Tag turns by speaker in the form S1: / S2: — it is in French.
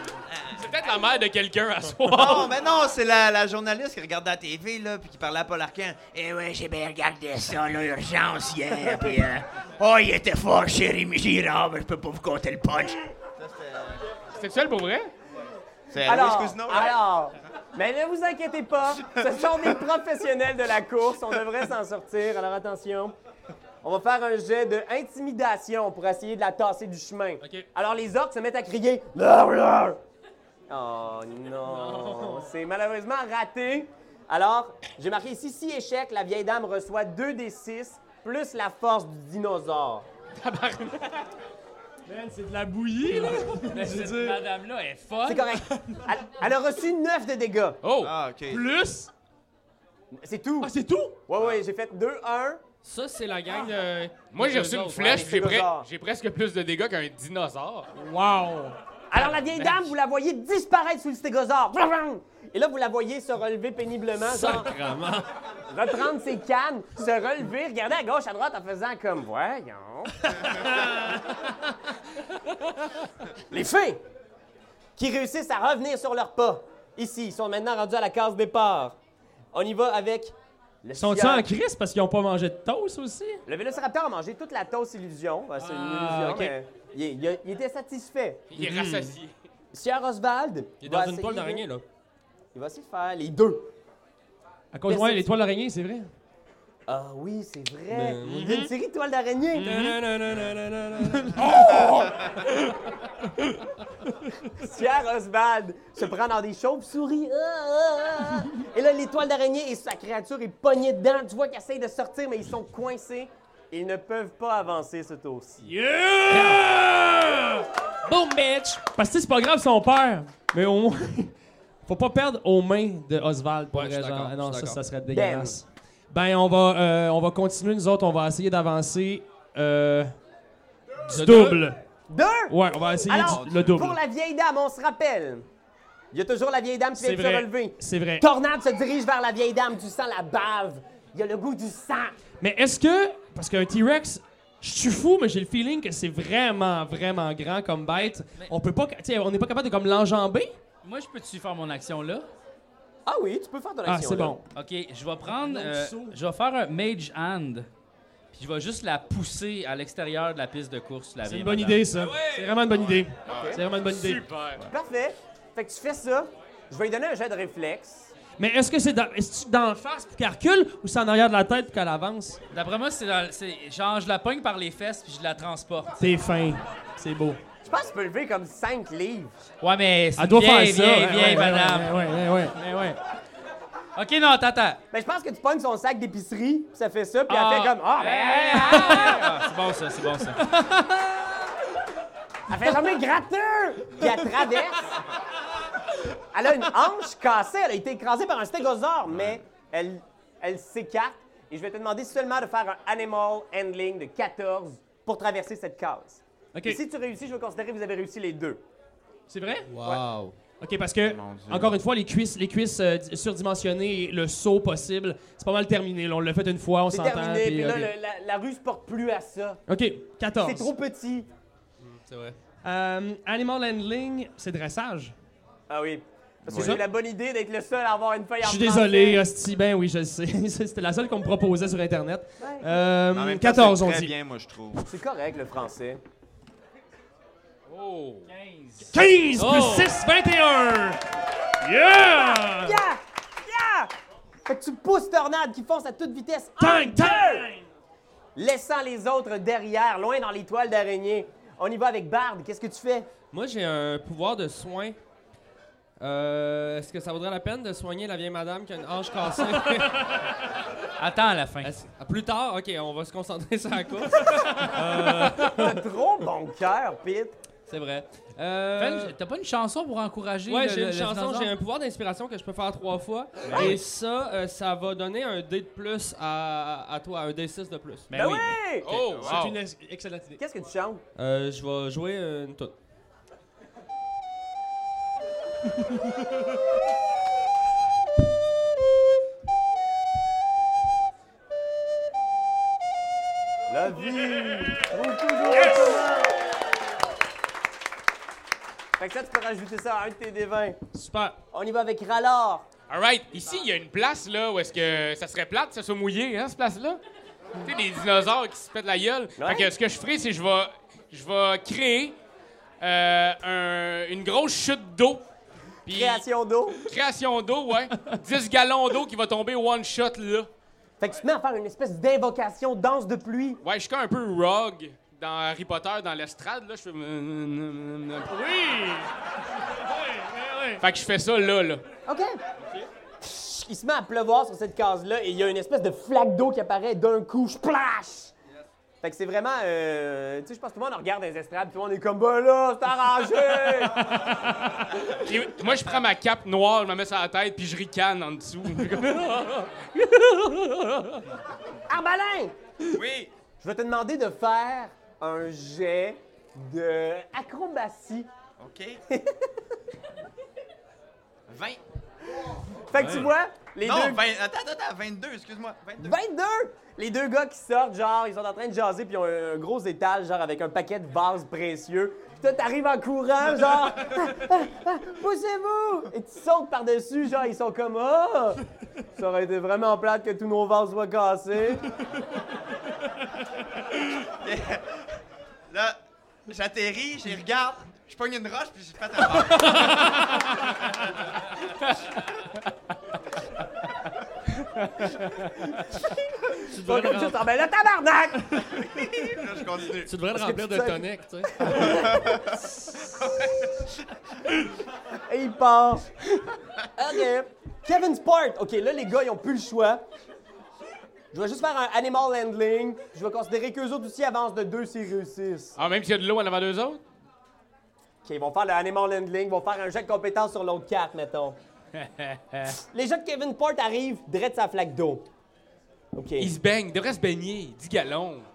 S1: C'est peut-être la mère de quelqu'un à soi.
S2: non, mais non, c'est la, la journaliste qui regardait la TV, là, puis qui parlait à Paul Arcand. Eh ouais, j'ai bien regardé ça, là, urgence hier, puis. euh, oh, il était fort, chérie, mais Girard, mais je peux pas vous compter le punch.
S1: C'était seul pour vrai?
S2: C'est
S3: Alors,
S2: Louis Cousineau, ouais.
S3: alors, mais ne vous inquiétez pas, ce sont des professionnels de la course, on devrait s'en sortir, alors attention. On va faire un jet de intimidation pour essayer de la tasser du chemin.
S1: OK.
S3: Alors les orques se mettent à crier Leur, leur! Oh non, c'est malheureusement raté. Alors, j'ai marqué ici si échec, la vieille dame reçoit 2 des 6 plus la force du dinosaure.
S4: Man, c'est de la bouillie, là. Je veux
S5: Cette
S4: dire,
S5: madame-là est folle.
S3: C'est correct. Elle, elle a reçu 9 de dégâts.
S1: Oh!
S2: Ah, OK.
S4: plus.
S3: C'est tout.
S4: Ah, c'est tout? Ah,
S3: Ouais, ouais, j'ai fait 2, 1.
S6: Ça, c'est la gang de...
S1: Moi, j'ai
S6: Deux
S1: reçu une
S6: autres,
S1: flèche,
S3: ouais.
S1: j'ai pre-
S3: Dinosaure.
S1: j'ai presque plus de dégâts qu'un dinosaure.
S4: Wow.
S3: Alors la vieille dame, vous la voyez disparaître sous le stégosaure. Vroom, vroom. Et là, vous la voyez se relever péniblement, genre
S6: Sacrement.
S3: reprendre ses cannes, se relever, regarder à gauche, à droite en faisant comme voyons. Les fées qui réussissent à revenir sur leurs pas. Ici, ils sont maintenant rendus à la case départ. On y va avec le
S4: Sont-ils
S3: sieur.
S4: en crise parce qu'ils ont pas mangé de toast aussi?
S3: Le vélociraptor a mangé toute la toast illusion. Ben, C'est une
S6: Ah,
S3: illusion,
S4: ok.
S3: mais il, est- il a- il était satisfait.
S1: Il est rassasié.
S3: Sieur Oswald.
S6: Il est
S3: va
S6: dans une
S3: essayer
S6: toile
S3: de-
S6: d'araignée, là.
S3: Il va essayer de faire les deux.
S4: À cause
S3: Mais
S4: de
S3: c'est-
S4: l'étoile d'araignée, c'est vrai.
S3: Ah oui, c'est vrai.
S6: Ben,
S3: Il y a une série Toile d'araignée.
S6: Oh!
S3: Pierre Oswald se prend dans des chauves-souris. Ah, ah, ah. Et là, l'étoile d'araignée et sa créature est pognée dedans. Tu vois qu'ils essayent de sortir, mais ils sont coincés. Ils ne peuvent pas avancer ce tour-ci.
S6: Boom, bitch!
S4: Parce que tu sais, c'est pas grave si on perd, mais au moins. Faut pas perdre aux mains de Oswald. pour
S6: Ouais,
S4: vrai,
S6: je suis
S4: genre.
S6: d'accord,
S4: Ah Non,
S6: je suis
S4: ça, ça
S6: d'accord.
S4: serait dégueulasse. Ben, on va, euh, on va continuer, nous autres. On va essayer d'avancer. Euh, du double.
S3: Deux!
S4: Ouais, on va essayer
S3: Alors,
S4: du- le double.
S3: pour la vieille dame, on se rappelle. Il y a toujours la vieille dame qui vient
S4: C'est
S3: de se
S4: vrai.
S3: relever.
S4: C'est vrai.
S3: Tornade se dirige vers la vieille dame. Tu sens la bave. Il y a le goût du sang.
S4: Mais est-ce que. Parce qu'un T-Rex, Je suis fou, mais j'ai le feeling que c'est vraiment, vraiment grand comme bête.
S5: Mais-
S4: On peut pas, tu sais, on n'est pas capable de comme l'enjamber.
S5: Moi, je peux-tu faire mon action là?
S3: Ah oui, tu peux faire ton action.
S4: Ah, c'est
S3: là.
S4: bon.
S5: Ok, je vais prendre. euh, je vais faire un mage hand. Puis je vais juste la pousser à l'extérieur de la piste de course. la
S4: C'est
S5: vieille
S4: une bonne
S5: madame.
S4: idée, ça. C'est vraiment une bonne idée. C'est vraiment une bonne idée.
S1: Super.
S3: Parfait. Fait que tu fais ça. Je vais lui donner un jet de réflexe.
S4: Mais est-ce que c'est dans, est-ce que d'en face pour qu'elle recule ou c'est en arrière de la tête pour qu'elle avance?
S5: D'après moi, c'est dans- c'est- genre, je la pogne par les fesses puis je la transporte.
S4: C'est fin. C'est beau.
S3: Je pense que tu peux lever comme 5 livres.
S5: Ouais, mais c'est
S4: Elle doit
S5: bien,
S4: faire ça.
S5: bien,
S4: hein,
S5: bien,
S4: ouais,
S5: madame.
S4: Ouais, ouais, ouais, ouais, ouais, ouais.
S5: Ok, non, attends, attends.
S3: Mais Ben, je pense que tu pognes son sac d'épicerie, puis ça fait ça, puis
S5: Ah.
S3: elle fait comme Ah, ben,
S5: Ah, c'est bon ça, c'est bon ça.
S3: elle fait comme les gratteux! Puis elle traverse. Elle a une hanche cassée, elle a été écrasée par un stégosaure, mais elle, elle s'écarte. Et je vais te demander seulement de faire un animal handling de 14 pour traverser cette case.
S4: OK.
S3: Et si tu réussis, je vais considérer que vous avez réussi les deux.
S4: C'est vrai?
S6: Wow.
S4: OK, parce que, encore une fois, les cuisses, les cuisses euh, di- surdimensionnées et le saut possible, c'est pas mal terminé. là. on l'a fait une fois, on
S3: C'est
S4: s'entend.
S3: terminé,
S4: puis,
S3: puis là,
S4: OK.
S3: le- la, la rue se porte plus à ça.
S4: OK, 14.
S3: C'est trop petit.
S6: C'est vrai.
S4: Euh, animal handling, c'est dressage.
S3: Ah oui. Parce que
S4: Oui.
S3: j'ai eu la bonne idée d'être le seul à avoir une feuille en
S4: Je suis
S3: français.
S4: désolé, hostie. Ben oui, je le sais. C'était la seule qu'on me proposait sur Internet. Euh,
S2: En même temps,
S4: 14,
S2: c'est
S4: on
S2: très
S4: dit.
S2: bien, moi, je trouve.
S3: C'est correct, le français.
S5: Oh. 15.
S4: 15
S5: Oh!
S4: plus 6, 21! Yeah!
S3: Yeah! Yeah! Fait que tu pousses Tornade qui fonce à toute vitesse, en-
S4: Tang, tang!
S3: laissant les autres derrière, loin dans les toiles d'araignée. On y va avec Bard, qu'est-ce que tu fais?
S6: Moi, j'ai un pouvoir de soin. Euh, Est-ce que ça vaudrait la peine de soigner la vieille madame qui a une hanche cassée?
S5: Attends à la fin.
S6: Est-ce- à plus tard, ok, on va se concentrer sur la course.
S3: T'as trop bon cœur, Pete.
S6: C'est vrai. Euh,
S5: Fais une- T'as pas une chanson pour encourager
S6: ouais,
S5: le-
S6: j'ai
S5: le-
S6: une
S5: le
S6: chanson,
S5: dinosaure?
S6: j'ai un pouvoir d'inspiration que je peux faire trois fois. Et ça, euh, ça va donner un dé de plus à, à toi, un D6 de plus.
S4: Eh
S5: Ben
S3: Ben
S5: oui.
S3: oui!
S1: Oh,
S4: C'est
S1: wow.
S4: une ex- excellente idée.
S3: Qu'est-ce que tu chantes?
S6: Euh, je vais jouer une toute.
S3: La vie! Fait que ça, tu peux rajouter ça à un de tes dévins.
S4: Super.
S3: On y va avec Ralor.
S1: Alright, ici, il y a une place, là, où est-ce que ça serait plate, ça soit mouillé, hein, cette place-là? tu sais, des dinosaures qui se pètent la gueule. Fait que ce que je ferai, c'est que je vais, je vais créer euh, un- une grosse chute d'eau. Puis-
S3: Création d'eau.
S1: Création d'eau, ouais. 10 gallons d'eau qui va tomber one shot, là.
S3: Fait que tu te mets à faire une espèce d'invocation, danse de pluie.
S1: Ouais, je suis comme un peu Rogue dans Harry Potter, dans l'estrade, là. Je fais. Oui! Fait que je fais ça, là, là.
S3: OK. Il se met à pleuvoir sur cette case-là et il y a une espèce de flaque d'eau qui apparaît d'un coup. Splash! Fait que c'est vraiment. euh, tu sais, je pense que tout le monde regarde les estrades, tout le monde est comme, ben là, c'est arrangé!
S1: Puis moi, je prends ma cape noire, je me mets sur la tête, puis je ricane en dessous.
S3: Arbalin!
S2: Oui!
S3: Je vais te demander de faire un jet de acrobatie.
S2: OK. 20.
S3: Fait que tu vois, les
S2: Non,
S3: deux.
S2: 20. Attends, attends, attends, 22, excuse-moi. 22.
S3: 22! Les deux gars qui sortent, genre, ils sont en train de jaser, puis ils ont un gros étal, genre, avec un paquet de vases précieux. Puis toi, t'arrives en courant, genre, Ah, ah, ah, poussez-vous! Et tu sautes par-dessus, genre, ils sont comme, ah! Ça aurait été vraiment plate que tous nos vases soient cassés.
S2: Là, j'atterris, j'y regarde, je pogne une roche, puis je fais un bord.
S3: Ils sont comme juste, ah ben là, tabarnak!
S2: Là, je continue.
S6: Tu devrais te remplir
S3: tu
S6: de
S3: sais-
S6: tonic, tu sais.
S3: Et il part. OK. Kevin Sport. OK, là, les gars, ils ont plus le choix. Je vais juste faire un animal handling. Je vais considérer qu'eux autres aussi avancent de deux s'ils réussissent.
S1: Ah, même s'il y a de l'eau en avant d'eux autres?
S3: OK, ils vont faire le animal handling. Ils vont faire un jet de compétence sur l'autre carte, mettons. les jets de Kevin Sport arrivent direct sa flaque d'eau. OK.
S1: Ils se baignent, ils devraient se baigner, 10 gallons.